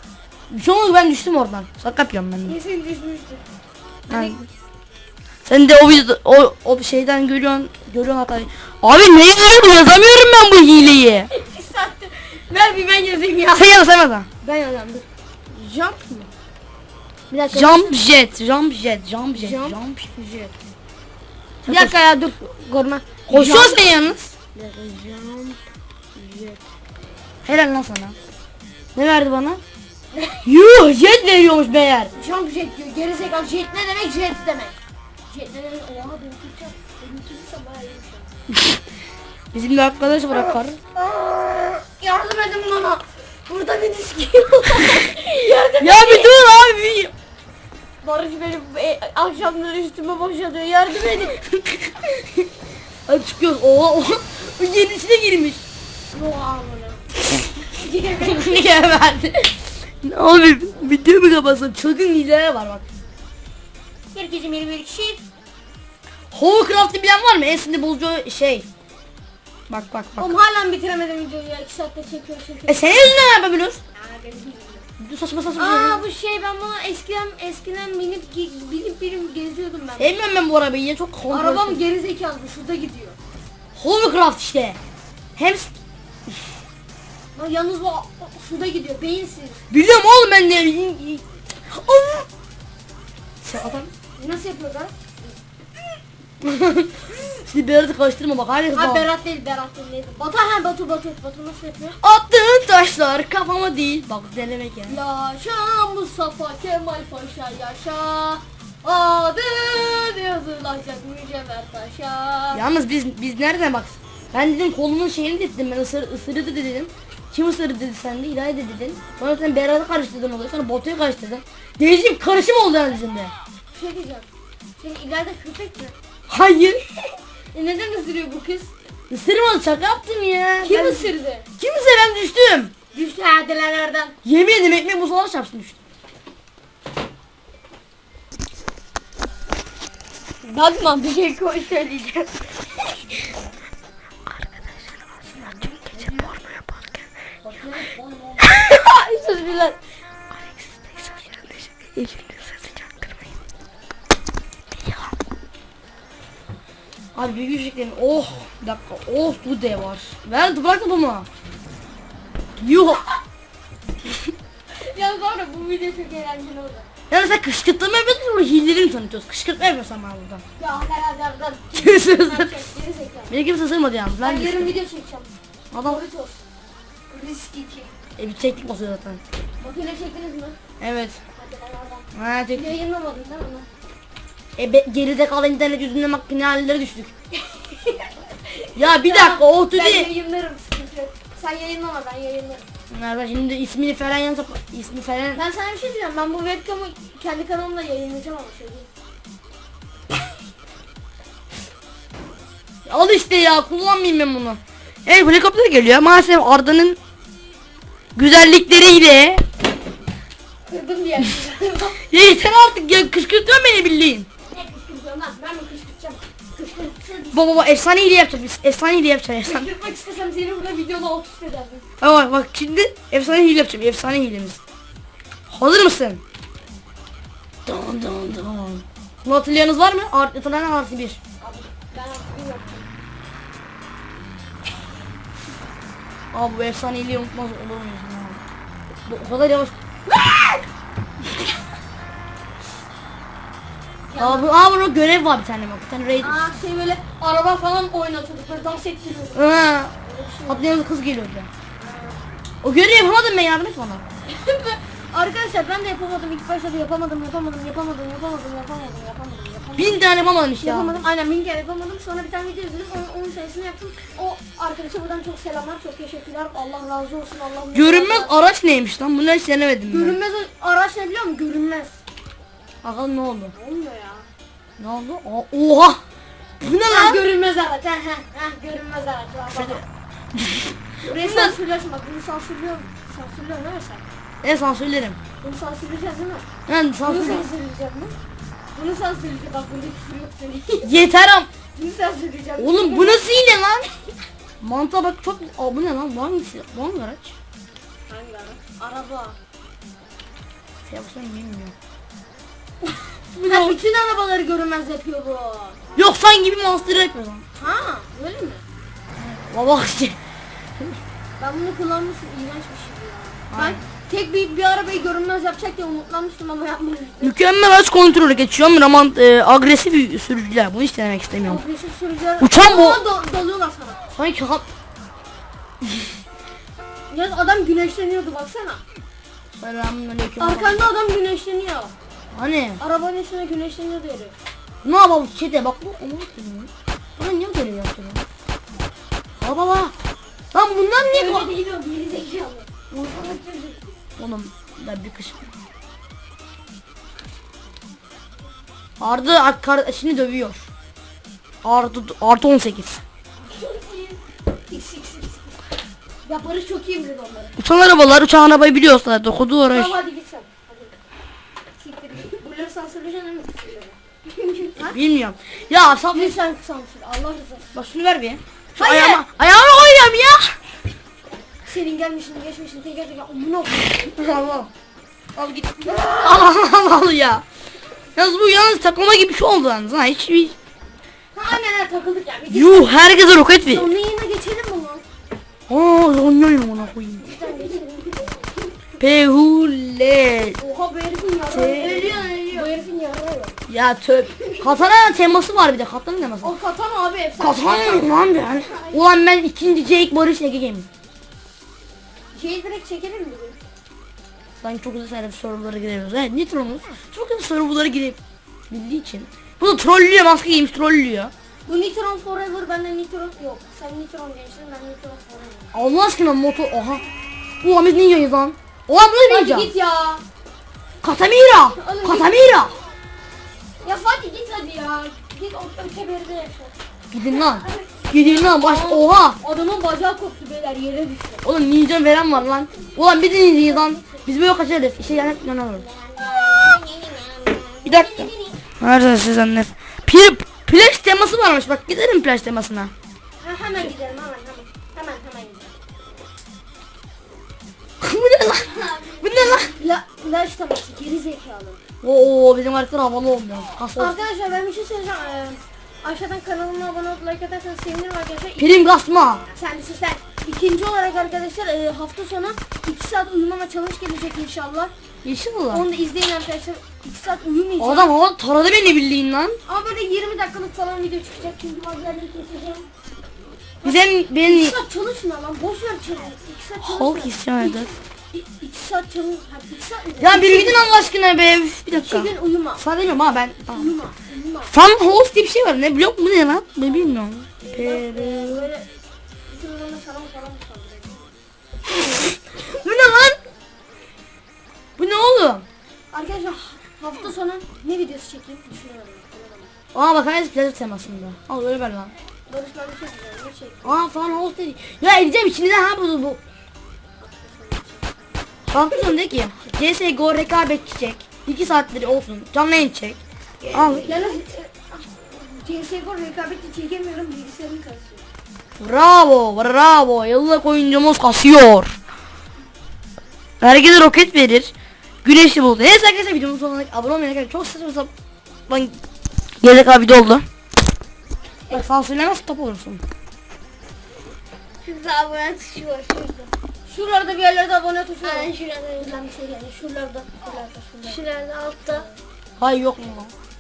Bir şey olmadı ben düştüm oradan. Şaka yapıyorum ben de. Kesin düşmüştü. Yani, sen de o o, o şeyden görüyorsun görüyorsun hatayı. Abi neyi oldu yazamıyorum ben bu hileyi. Ver bir ben yazayım ya. Sen yaz sen yaz. Ben yazayım dur. Jump mı? Bir dakika. Jump jet, jump jet, jump jet, Jump jump, jet. Bir dakika ya dur. Görme. Koşuyorsun sen yalnız. Bir dakika. Jump. Jet. Helal lan sana. Ne verdi bana? Yuh jet veriyormuş meğer. Jump jet diyor. Gerizekalı jet ne demek? Jet demek. Demek? Oha benim Türkçe. Benim Türkçe bayağı iyiymiş. Bizim de arkadaş bırakar. Aa, Yardım edin bana. Burada bir diski. Yardım ya bir dur abi. bir- Barış benim e, akşamları üstüme boşalıyor. Yardım edin. Hadi çıkıyoruz. Oha oha. Yerin içine girmiş. Oha bana. Niye verdi? Abi video mu kapatsam çılgın hilelere var bak. Herkesin benim bir kişi. Hovercraft'ı bilen var mı? Ensinde bulacağı şey. Bak bak bak. Oğlum hala bitiremedim videoyu ya. 2 saatte çekiyor çekiyor. E senin yüzünden yüzümden. Bu saçma saçma. Aa bu şey ben bunu eskiden eskiden binip ge- binip binip geziyordum ben. Sevmiyorum ben bu arabayı ya çok kontrolsüz. Arabam geri zekalı şurada gidiyor. Hovercraft işte. Hem Lan yalnız bu suda gidiyor beyinsiz. biliyorum oğlum ben de. Allah! Sen adam. Nasıl yapıyor lan? Şimdi Berat'ı karıştırma bak hala Ha. Berat değil Berat değil neydi? Batu ha Batu Batu Batu nasıl yapıyor? Attığın taşlar kafama değil. Bak denemek ya. Yaşa Mustafa Kemal Paşa yaşa. Adın yazılacak mücevher taşa. Yalnız biz biz nereden bak? Ben dedim kolumun şeyini dedim ben ısır, ısırdı dedim. Kim ısırdı dedi sen de İlayda dedin. Sonra sen Berat'ı karıştırdın oluyor. Sonra Batu'yu karıştırdın. Değişik bir karışım oldu yani bizim de. Bir şey diyeceğim. Senin ileride köpek mi? Hayır. E neden ısırıyor bu kız? Isırmadı şaka yaptım ya. Kim Ben- ısırdı? Kimse ben düştüm. Düştü herdelerden. Yemin ederim ekmek musala çarpsın düştüm. Bakma bir şey koy söyleyeceğim. Sus Bilal. Abi bir güçlüklerin oh bir dakika oh bu de var. Ver bırak bunu. Yuh. Ya sonra bu video çok eğlenceli oldu. Yani sen kışkırtma yapıyorsun sonra hileleri mi tanıtıyorsun? Kışkırtma yapıyorsun bana burada. Ya herhalde Kimse ısır- zekalı. Beni kimse ısırmadı yalnız. Ben Ben yarın video çekeceğim. Adam Doritos. Risk 2. e, bir çektik basıyor zaten. Makine çektiniz mi? Evet. Hadi ben. Ha çektik. Yayınlamadın değil mi? E be, geride kalan internet yüzünden makine düştük. ya bir dakika o Ben dedi. yayınlarım sıkıntı yok. Sen yayınlama ben yayınlarım. Nerede şimdi ismini falan yazıp ismi falan. Ben sana bir şey diyeceğim. Ben bu webcam'ı kendi kanalımda yayınlayacağım ama söyleyeyim. Al işte ya kullanmayayım ben bunu. Evet helikopter geliyor maalesef Arda'nın güzellikleriyle. Kırdım bir yer. Ya yeter artık ya kışkırtıyorsun beni bildiğin. Lan? Ben mi kışkırtacağım? Baba baba efsane hile yapacağız biz. Efsane hile yapacağız efsane. Kışkırtmak istesem seni burada videoda alt üst ederdim. Bak bak şimdi efsane hile yapacağım. Efsane hilemiz. Hazır mısın? Dın dın dın. Bunu hatırlayanız var mı? Art, hatırlayan artı bir. Abi ben artık bilmiyorum. Abi bu efsane hileyi unutmaz olur muyuz? Bu o kadar yavaş. Abi abi burada görev var bir tane bak. Bir tane raid. Aa şey böyle araba falan oynatıyorduk böyle dans ettiriyordu. Ha. Hatırlayanız kız geliyordu. O görevi yapamadım ben yardım et bana. Arkadaşlar ben de yapamadım ilk başta da yapamadım yapamadım yapamadım yapamadım yapamadım yapamadım yapamadım. Bin tane yapamadın işte. Yapamadım aynen bin kere yapamadım sonra bir tane video izledim onun, onun sayısını yaptım. O arkadaşa buradan çok selamlar çok teşekkürler Allah razı olsun Allah Görünmez araç neymiş lan? Bunu hiç denemedim ben. Görünmez araç ne biliyor musun? Görünmez. Bakalım ne oldu? Olmuyor ya. Ne oldu? Aa, oha! Bu ne lan? görünmez araç. Ha ha ha görünmez araç. Bak, bak. Burayı sansürlersin bak bunu sansürlüyorum. Sansürlüyorsun değil mi sen? Ne sansürlerim? Bunu sansürleyeceğiz değil mi? Ben Bunu sansürlerim. sansürleyeceğim mi? Bunu sansürleyeceğim. Bak burada küfür yok senin. Yeter am. Bunu sansürleyeceğim. Oğlum bu nasıl hile lan? Mantığa bak çok... Aa bu ne lan? Bu hangisi? Bu hangi araç? Hangi araç? Araba. Fiyatını bilmiyorum. Ha, bütün arabaları görünmez yapıyor bu. Yok sen gibi monster yapıyorsun. Ha öyle mi? Baba işte. Ben bunu kullanmıştım. İğrenç bir şey ya. Ben Aynen. tek bir, bir arabayı görünmez yapacak diye umutlanmıştım ama yapmamıştım. Mükemmel araç kontrolü geçiyor ama e, agresif sürücüler. Bunu hiç denemek istemiyorum. Agresif sürücüler. Uçan bu- Aa, do- dalıyorlar sana. Sanki ha... Yalnız adam güneşleniyordu baksana. Selamünaleyküm. Arkanda adam güneşleniyor. Hani? Arabanın üstüne güneşleniyordu herif. Ne yapalım çete bak bu onu yapıyorum. Bana niye böyle yaptın? Baba baba. Lan bunlar niye zekalı. Oğlum ben bir kış. Ardı kardeşini dövüyor. Artı artı 18. X X X. Ya Barış çok iyi bilir onları. Uçan arabalar uçan arabayı biliyorsa dokudu uğraş. Tamam hadi git sen. Hadi. Ha? Bilmiyorum. Ya saf Lütfen sansür. Allah rızası. için. bak şunu ver bir. Şu Hayır. ayağıma ayağıma koyacağım ya. Senin gelmişsin geçmişsin teker teker amına Tamam. Al git. al al al ya. Yalnız bu yalnız taklama gibi bir şey oldu yalnız ha hiç bir... Aynen ha, takıldık ya. Bir. Yuh herkese roket ver. Onun yerine geçelim mi lan? Aa zonyoyum ona koyayım. Pehule. Oha bu herifin Ölüyor. Bu herifin yarrağı yok. Ya töp. Katana teması var bir de katana teması. O katan abi efsane. Katana lan ben. Ulan ben ikinci Jake Barış Ege'yim. Şeyi direkt çekelim mi? bugün? Sanki çok güzel sayıda serverlara giriyoruz. Evet Nitro'muz çok güzel serverlara girip bildiği için. Bu da trollüyor maske giymiş trollüyor. Bu Nitron Forever bende Nitron yok. Sen Nitron gençsin ben Nitron Forever. Allah aşkına motor oha. Ulan biz ninjayız lan. Ulan bu da Hadi git ya. Katamira. Oğlum. Katamira. Ya Fatih git hadi ya. Git o öteberide yaşa. Gidin lan. Gidin lan baş oha. Adamın bacağı koptu beyler yere düştü. Oğlum ninja veren var lan. Ulan biz de ninjayız lan. Biz böyle kaçarız. İşte yani inanamıyorum. Bir dakika. Nerede siz anne? Pil, plaj teması varmış bak gidelim plaj temasına. Ha, hemen gidelim hemen hemen. Hemen hemen gidelim. Bu ne lan? Bu ne lan? La, ilaç taması geri zekalı. Oo bizim haritalar havalı olmuyor. Kasol. Arkadaşlar ben bir şey söyleyeceğim. Ee, aşağıdan kanalıma abone olup like atarsanız sevinirim arkadaşlar. Prim kasma. Sen sen. İkinci olarak arkadaşlar e, hafta sonu 2 saat uyumama challenge gelecek inşallah. İnşallah. Onu da izleyin arkadaşlar. 2 saat uyumayacağım. Adam hava taradı beni bildiğin lan. Ama böyle 20 dakikalık falan video çıkacak çünkü bazılarını keseceğim. Bizim benim 2 saat çalışma lan boş ver challenge. 2 saat çalışma. halk isyan 2 saat çalış. Ha 2 saat mi? Ya bir gidin Allah aşkına be. Üf, Bir 2 dakika. gün uyuma. Sana demiyorum ha ben. Tamam. Uyuma. Uyuma. Fan host diye bir şey var. Ne blok mu ne lan? Ben bilmiyorum. Böyle mı saldırıyor? Bu ne lan? Bu ne oğlum? Arkadaşlar hafta sonu ne videosu çekeyim düşünüyorum. Aa bak hayır plaj temasında. Al öyle ver lan. Barış ben bir şey diyeceğim. Ne çek? Aa fan host dedi. Ya edeceğim içinde ha bu bu. Kalkıyorsun de ki CSGO rekabet çek. 2 saatleri olsun. Canlı yayın çek. Al. Yalnız e, CSGO rekabeti çekemiyorum bilgisayarım kasıyor. Bravo, bravo. Yıllık oyuncumuz kasıyor. Herkese roket verir. Güneşli buldu. Neyse arkadaşlar videonun sonuna abone olmayı unutmayın. Çok saçma sapan gelecek abi video oldu. Bak sansürlemez top olursun. Şurada abone tuşu var şurada. Şuralarda bir yerlerde abone tuşu var. Aynen şurada. Buradan bir şey geldi. Şuralarda. Şuralarda. Şuralarda. Şuralarda altta. Hayır yok mu?